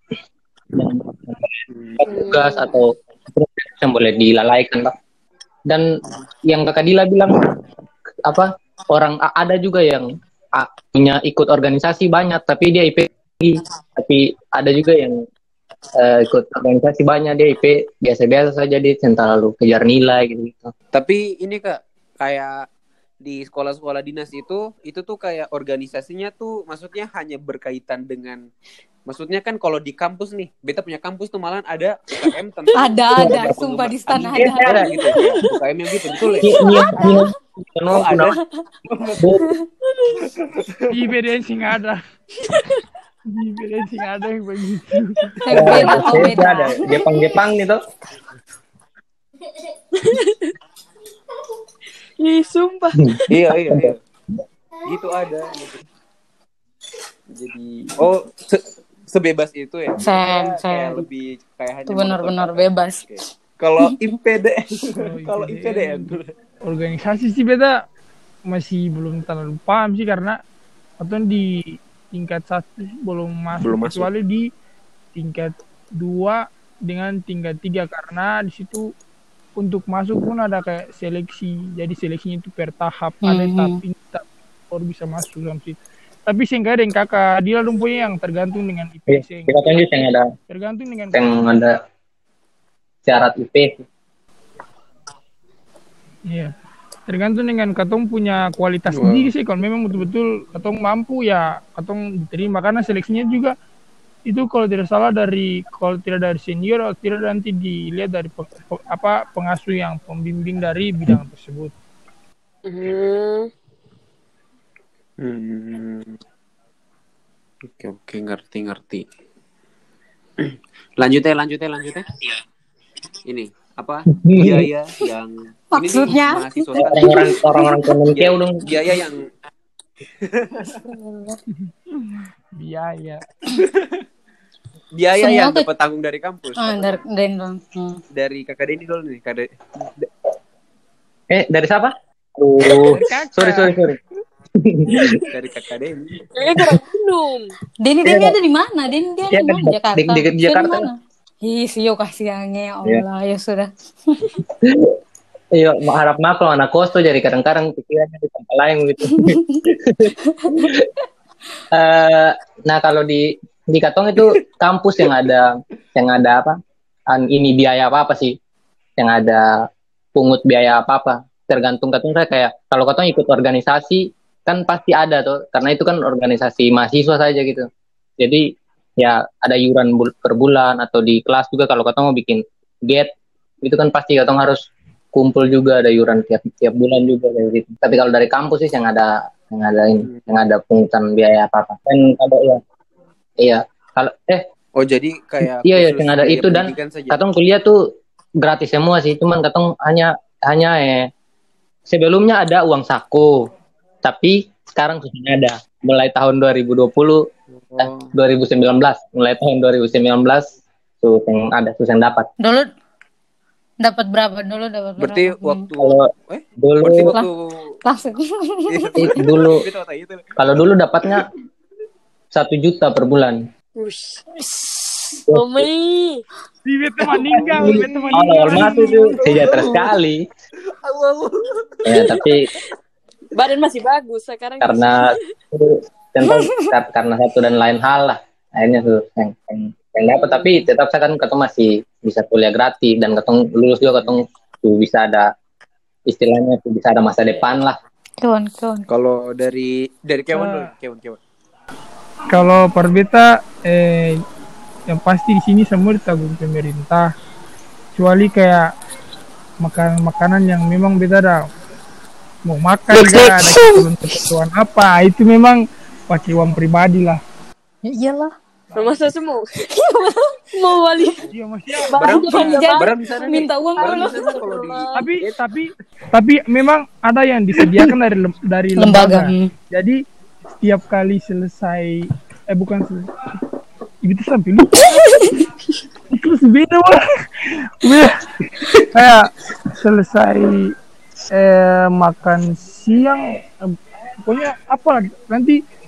tugas atau yang boleh dilalaikan lah. Dan yang kakak Dila bilang apa orang ada juga yang punya ikut organisasi banyak tapi dia IP tapi ada juga yang uh, ikut organisasi banyak dia IP biasa-biasa saja dia central lalu kejar nilai gitu, gitu. Tapi ini kak kayak di sekolah-sekolah dinas itu itu tuh kayak organisasinya tuh maksudnya hanya berkaitan dengan maksudnya kan kalau di kampus nih beta punya kampus tuh malah ada UKM tentang ada ada. sumpah di sana ada. ada gitu UKM yang gitu betul ya? Iya iya oh, ada. Di BDN sih nggak ada. Di BDN sih nggak ada yang begitu. Beda beda ada Jepang Jepang gitu Ih, sumpah. iya, iya, iya. Gitu ada gitu. Jadi oh se sebebas itu ya. Sen, sen. lebih kayak hanya Itu benar-benar bebas. Okay. Kalau IPD kalau IPDN organisasi sih beda masih belum terlalu paham sih karena atau di tingkat satu belum masuk belum kecuali masuk. di tingkat dua dengan tingkat tiga karena di situ untuk masuk pun ada kayak seleksi. Jadi seleksinya itu per tahap. Mm -hmm. ada tahap ini tahap baru bisa masuk dalam situ. Tapi sehingga ada yang kakak. Dia lumpuhnya yang tergantung dengan IP iya, kita tunjuk yang ada. Tergantung dengan yang ada syarat IP iya. Tergantung dengan katong punya kualitas wow. sendiri sih. Kalau memang betul-betul katong mampu ya katong diterima. Karena seleksinya juga itu kalau tidak salah dari kalau tidak dari senior atau tidak nanti dilihat dari pe, pe, apa pengasuh yang pembimbing dari bidang tersebut. Hmm. Hmm. Oke oke ngerti ngerti. lanjut ya lanjut ya lanjut ya. Ini apa biaya yang maksudnya orang-orang orang-orang biaya yang biaya biaya Semua yang dapat tanggung dari kampus. Oh, dari dari, hmm. dari kakak Deni dulu nih, kakak Eh, dari siapa? Oh, sorry sorry sorry. dari kakak Deni. Eh, minum. Deni Deni ada di mana? Deni dia ada di mana? Jakarta. Di, di, di Jakarta. Ih, sih yo kasihannya ya Allah, ya, ya sudah. Iya, harap maaf kalau anak kos tuh jadi kadang-kadang pikirannya di tempat lain gitu. uh, nah kalau di di Katong itu kampus yang ada yang ada apa? Ini biaya apa apa sih? Yang ada pungut biaya apa apa? Tergantung Katong saya kayak kalau Katong ikut organisasi kan pasti ada tuh karena itu kan organisasi mahasiswa saja gitu. Jadi ya ada iuran per bulan atau di kelas juga kalau Katong mau bikin get itu kan pasti Katong harus kumpul juga ada iuran tiap tiap bulan juga kayak gitu. Tapi kalau dari kampus sih yang ada yang ada ini, hmm. yang ada pungutan biaya apa apa. Kan kalau ya, iya kalau eh oh jadi kayak iya iya yang ada itu dan saja. katong kuliah tuh gratis semua sih, cuman katong hanya hanya eh sebelumnya ada uang saku, tapi sekarang sudah ada mulai tahun 2020 oh. eh, 2019 mulai tahun 2019 tuh yang ada tuh yang dapat. Dulu Dapat berapa dulu dapat Berarti berapa? waktu kalau eh dulu berarti waktu langsung dulu kalau dulu dapatnya satu juta per bulan. Ush. Omi. Di beta meninggal, beta meninggal. Awal mati sejahtera sekali. ya tapi badan masih bagus sekarang. Karena tentang karena satu dan lain hal lah. Akhirnya tuh yang, yang yang dapat tapi tetap saya kan ketemu masih bisa kuliah gratis dan ketemu lulus juga ketemu. Tuh bisa ada istilahnya tuh bisa ada masa depan lah. Kawan kawan. Kalau dari dari kawan dulu kawan kawan kalau perbeta eh yang pasti di sini semua ditanggung pemerintah. Kecuali kayak makanan makanan yang memang beda ada mau makan gak ada kebutuhan apa. Itu memang pakai uang pribadi lah. Ya iyalah Masa semua mau wali. Iya masih barang barang di sana minta uang dulu. Kalau di tapi tapi tapi memang ada yang disediakan dari dari lembaga. Jadi setiap kali selesai eh bukan selesai itu sampai lupa. Itu beda wah. Kayak selesai eh, makan siang eh, pokoknya apa nanti